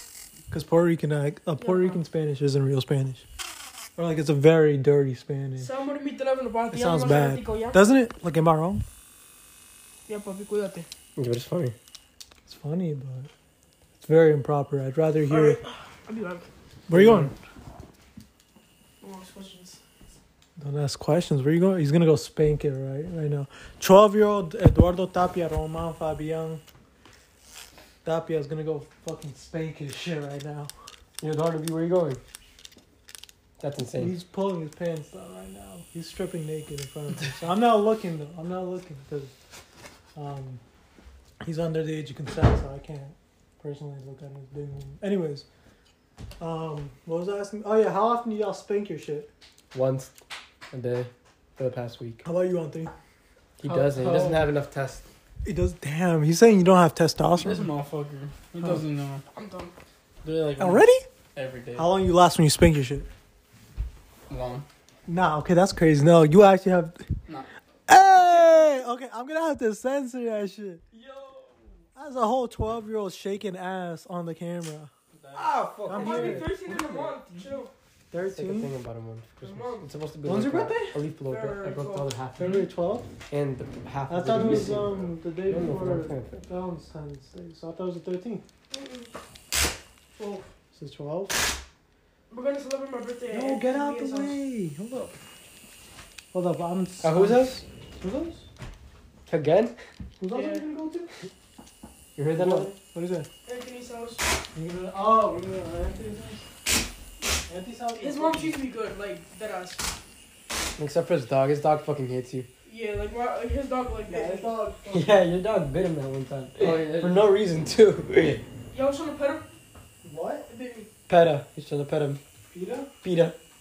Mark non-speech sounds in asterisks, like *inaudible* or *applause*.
Because Puerto Rican, ac- a Puerto Yeah. Rican Spanish isn't real Spanish. Or like it's a very dirty Spanish. Se va a morir mi teléfono para ti. It sounds más bad. ratico, ya. Doesn't it? Like, am I wrong? Ya, papi, cuídate. Yeah, but it's funny. It's funny, but it's very improper. I'd rather hear. Alright. I'll be back. Where you going? No more questions. Don't ask questions. Where you going? He's gonna go spank it right right now. Twelve year old Eduardo Tapia Roman Fabian Tapia is gonna go fucking spank his shit right now. Your daughter, where you going? That's insane. He's pulling his pants down right now. He's stripping naked in front of me. So I'm not looking though. I'm not looking because um, he's under the age of consent, so I can't personally look at his big one. Anyways, um, what was I asking? Oh yeah, how often do y'all spank your shit? Once a day for the past week. How about you, Anthony? He How- doesn't. He doesn't how- have enough tests. It does. Damn, he's saying you don't *laughs* have This testosterone motherfucker. He Huh. doesn't know. I'm done. They're like already. every day. How long you last when you spank your shit? long? Nah, okay, that's crazy. No, you actually have. No. Hey, okay, I'm gonna have to censor that shit. Yo. That's a whole twelve year old shaking ass on the camera. Ah, fuck. I'm It might be here. 13 in a month. Chill. It's like a Thirteen. thing about a month. for Christmas. Mom. It's supposed to be. When's like your a- A leaf blower. but I February broke the other half. February twelfth. And the half. I of thought it was missing. um the day No, no, before no, no. Valentine's Day, so I thought it was the thirteenth. Well, Is it twelve? we're gonna celebrate my birthday. No, at get out the Mia's house. way. Hold up. Hold up, I'm. At whose house? Uh, Who's those? Again? Who's those? Yeah. Are you gonna go to? You heard that? What what is that? Anthony's house. You're gonna, oh, we're gonna uh, Anthony's house. Anthony's house. His mom treats me good, like that ass. Except for his dog. His dog fucking hates you. Yeah, like my, like, his dog like Yeah, that. it's not. *laughs* Yeah, your dog bit him that one *laughs* time. Oh, yeah. For no reason too. *laughs* Yo, I was trying to pet him. What? It bit me. Peta. He's trying to pet him. Peter? Peta.